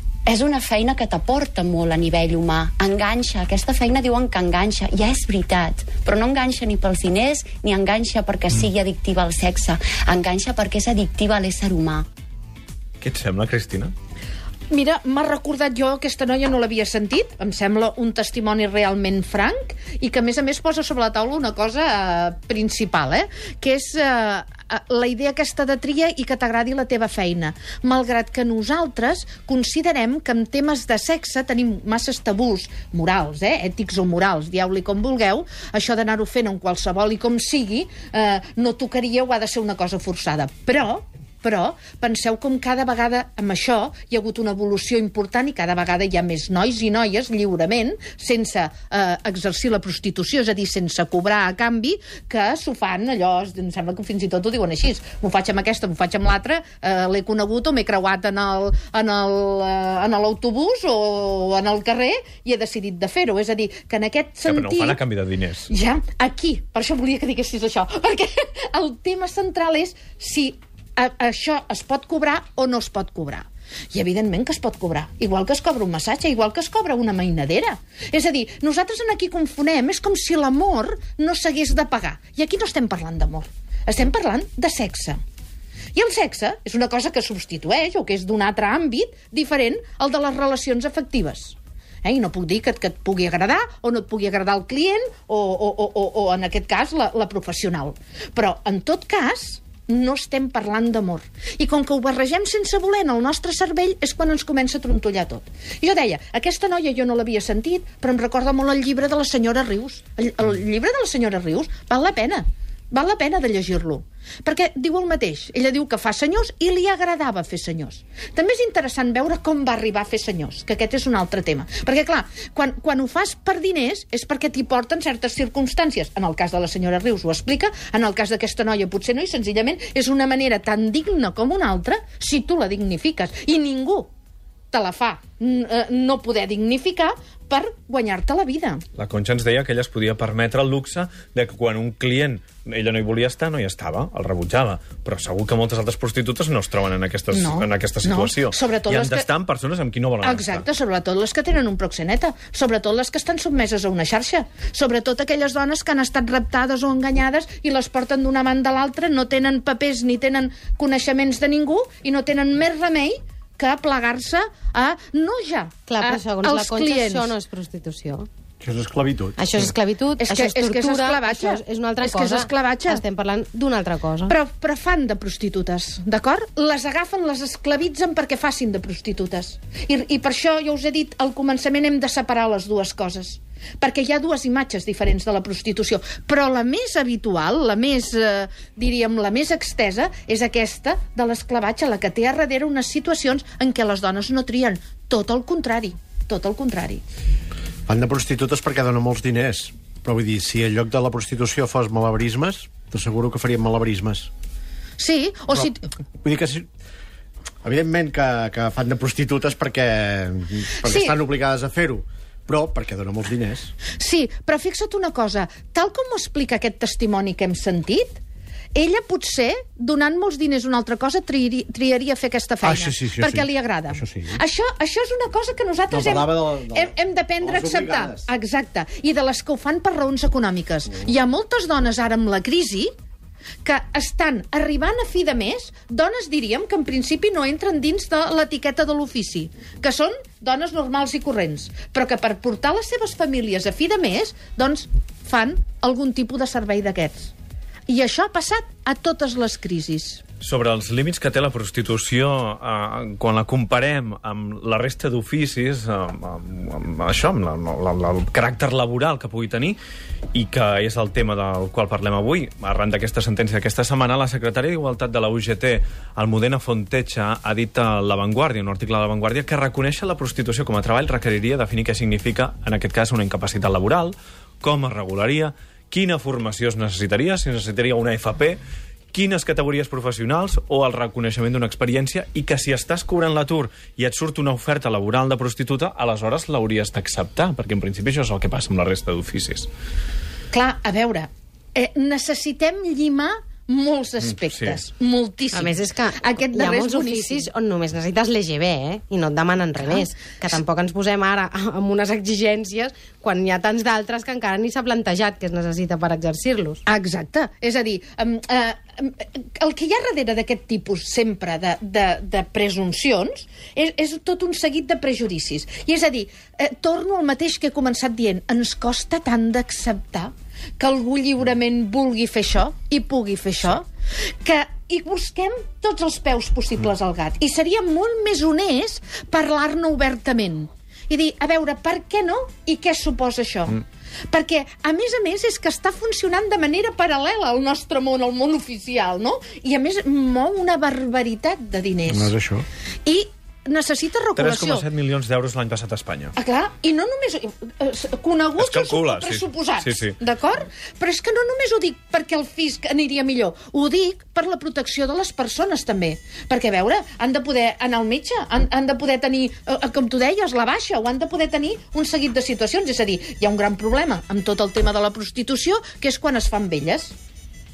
és una feina que t'aporta molt a nivell humà. Enganxa. Aquesta feina diuen que enganxa. Ja és veritat. Però no enganxa ni pels diners, ni enganxa perquè sigui addictiva al sexe. Enganxa perquè és addictiva a l'ésser humà. Què et sembla, Cristina? Mira, m'ha recordat jo, aquesta noia no l'havia sentit, em sembla un testimoni realment franc i que, a més a més, posa sobre la taula una cosa eh, principal, eh? que és eh, eh, la idea aquesta de tria i que t'agradi la teva feina. Malgrat que nosaltres considerem que en temes de sexe tenim masses tabús morals, eh? ètics o morals, dieu-li com vulgueu, això d'anar-ho fent en qualsevol i com sigui, eh, no tocaria o ha de ser una cosa forçada. Però però penseu com cada vegada amb això hi ha hagut una evolució important i cada vegada hi ha més nois i noies lliurement, sense eh, exercir la prostitució, és a dir, sense cobrar a canvi, que s'ho fan allò, em sembla que fins i tot ho diuen així, m'ho faig amb aquesta, m'ho faig amb l'altra, eh, l'he conegut o m'he creuat en el, en el, eh, l'autobús o en el carrer i he decidit de fer-ho, és a dir, que en aquest Que, però no sentit... ho fan a canvi de diners. Ja, aquí, per això volia que diguessis això, perquè el tema central és si a, això es pot cobrar o no es pot cobrar. I evidentment que es pot cobrar, igual que es cobra un massatge, igual que es cobra una mainadera. És a dir, nosaltres en aquí confonem, és com si l'amor no s'hagués de pagar. I aquí no estem parlant d'amor, estem parlant de sexe. I el sexe és una cosa que substitueix o que és d'un altre àmbit diferent al de les relacions afectives. Eh? I no puc dir que, que et pugui agradar o no et pugui agradar el client o, o, o, o, o en aquest cas, la, la professional. Però, en tot cas, no estem parlant d'amor. I com que ho barregem sense voler en el nostre cervell és quan ens comença a trontollar tot. Jo deia, aquesta noia jo no l'havia sentit, però em recorda molt el llibre de la senyora Rius. El, el llibre de la senyora Rius val la pena. Val la pena de llegir-lo. Perquè diu el mateix. Ella diu que fa senyors i li agradava fer senyors. També és interessant veure com va arribar a fer senyors, que aquest és un altre tema. Perquè, clar, quan, quan ho fas per diners és perquè t'hi porten certes circumstàncies. En el cas de la senyora Rius ho explica, en el cas d'aquesta noia potser no, i senzillament és una manera tan digna com una altra si tu la dignifiques. I ningú te la fa eh, no poder dignificar per guanyar-te la vida. La Conxa ens deia que ella es podia permetre el luxe de que quan un client ella no hi volia estar, no hi estava, el rebutjava. Però segur que moltes altres prostitutes no es troben en, aquestes, No, en aquesta no. situació. Sobretot I han que- d'estar amb persones amb qui no volen Exacte, sobretot les que tenen un proxeneta, sobretot les que estan sotmeses a una xarxa, sobretot aquelles dones que han estat raptades o enganyades i les porten d'una banda a l'altra, no tenen papers ni tenen coneixements de ningú i no tenen més remei que plegar-se a, no ja, Clar, a, però segons la als Conxa clients. això no és prostitució. Això és esclavitud. Això és esclavitud, És això que- és és que és tortura, esclavatge. això és, és una altra És que és cosa. esclavatge. Estem parlant d'una altra cosa. Però, però fan de prostitutes, d'acord? Les agafen, les esclavitzen perquè facin de prostitutes. I, I per això, jo us he dit, al començament hem de separar les dues coses. Perquè hi ha dues imatges diferents de la prostitució. Però la més habitual, la més, eh, diríem, la més extesa, és aquesta de l'esclavatge, la que té a darrere unes situacions en què les dones no trien. Tot el contrari, tot el contrari. Fan de prostitutes perquè donen molts diners. Però vull dir, si en lloc de la prostitució fos malabarismes, t'asseguro que farien malabarismes. Sí, o si... Vull dir que si... Evidentment que, que fan de prostitutes perquè, perquè Sí. estan obligades a fer-ho, però perquè donen molts diners. Sí, però fixa't una cosa, tal com ho explica aquest testimoni que hem sentit, ella potser, donant molts diners una altra cosa, triaria, triaria fer aquesta feina. Ah, sí, sí, això perquè sí. li agrada. Això sí. Això, això és una cosa que nosaltres No, hem, de- de- hem, hem d'aprendre a acceptar. obligades. Exacte. I de les que ho fan per raons econòmiques. Mm. Hi ha moltes dones ara amb la crisi que estan arribant a fi de mes, dones diríem que en principi no entren dins de l'etiqueta de l'ofici, que són dones normals i corrents, però que per portar les seves famílies a fi de mes, doncs fan algun tipus de servei d'aquests. I això ha passat a totes les crisis. sobre els límits que té la prostitució eh, quan la comparem amb la resta d'oficis, amb, amb, amb això, amb la, la, la, el caràcter laboral que pugui tenir, i que és el tema del qual parlem avui. Arran d'aquesta sentència d'aquesta setmana, la secretària d'Igualtat de la UGT, Almudena Fontecha, ha dit a La Vanguardia, un article de La Vanguardia, que reconèixer la prostitució com a treball requeriria definir què significa, en aquest cas, una incapacitat laboral, com es regularia, quina formació es necessitaria, si es necessitaria una FP, quines categories professionals o el reconeixement d'una experiència i que si estàs cobrant l'atur i et surt una oferta laboral de prostituta, aleshores l'hauries d'acceptar, perquè en principi això és el que passa amb la resta d'oficis. Clar, a veure, eh, necessitem llimar molts aspectes, sí. moltíssims. A més, és que Aquest hi ha molts oficis on només necessites l'EGB, eh? I no et demanen res més. Que tampoc ens posem ara amb unes exigències quan hi ha tants d'altres que encara ni s'ha plantejat què es necessita per exercir-los. Exacte. És a dir, um, uh, um, el que hi ha darrere d'aquest tipus sempre de, de, de presumpcions és, és tot un seguit de prejudicis. I és a dir, eh, torno al mateix que he començat dient, ens costa tant d'acceptar que algú lliurement vulgui fer això i pugui fer això, que hi busquem tots els peus possibles al gat. I seria molt més honest parlar-ne obertament. I dir, a veure, per què no i què suposa això? Mm. Perquè, a més a més, és que està funcionant de manera paral·lela al nostre món, al món oficial, no? I, a més, mou una barbaritat de diners. No és això. I necessita regulació. 3,7 milions d'euros l'any passat a Espanya. Ah, clar, i no només... Eh, coneguts calcula, sí. pressuposats, Sí, sí. d'acord? Però és que no només ho dic perquè el fisc aniria millor, ho dic per la protecció de les persones, també. Perquè, a veure, han de poder anar al metge, han, han de poder tenir, eh, com tu deies, la baixa, o han de poder tenir un seguit de situacions. És a dir, hi ha un gran problema amb tot el tema de la prostitució, que és quan es fan velles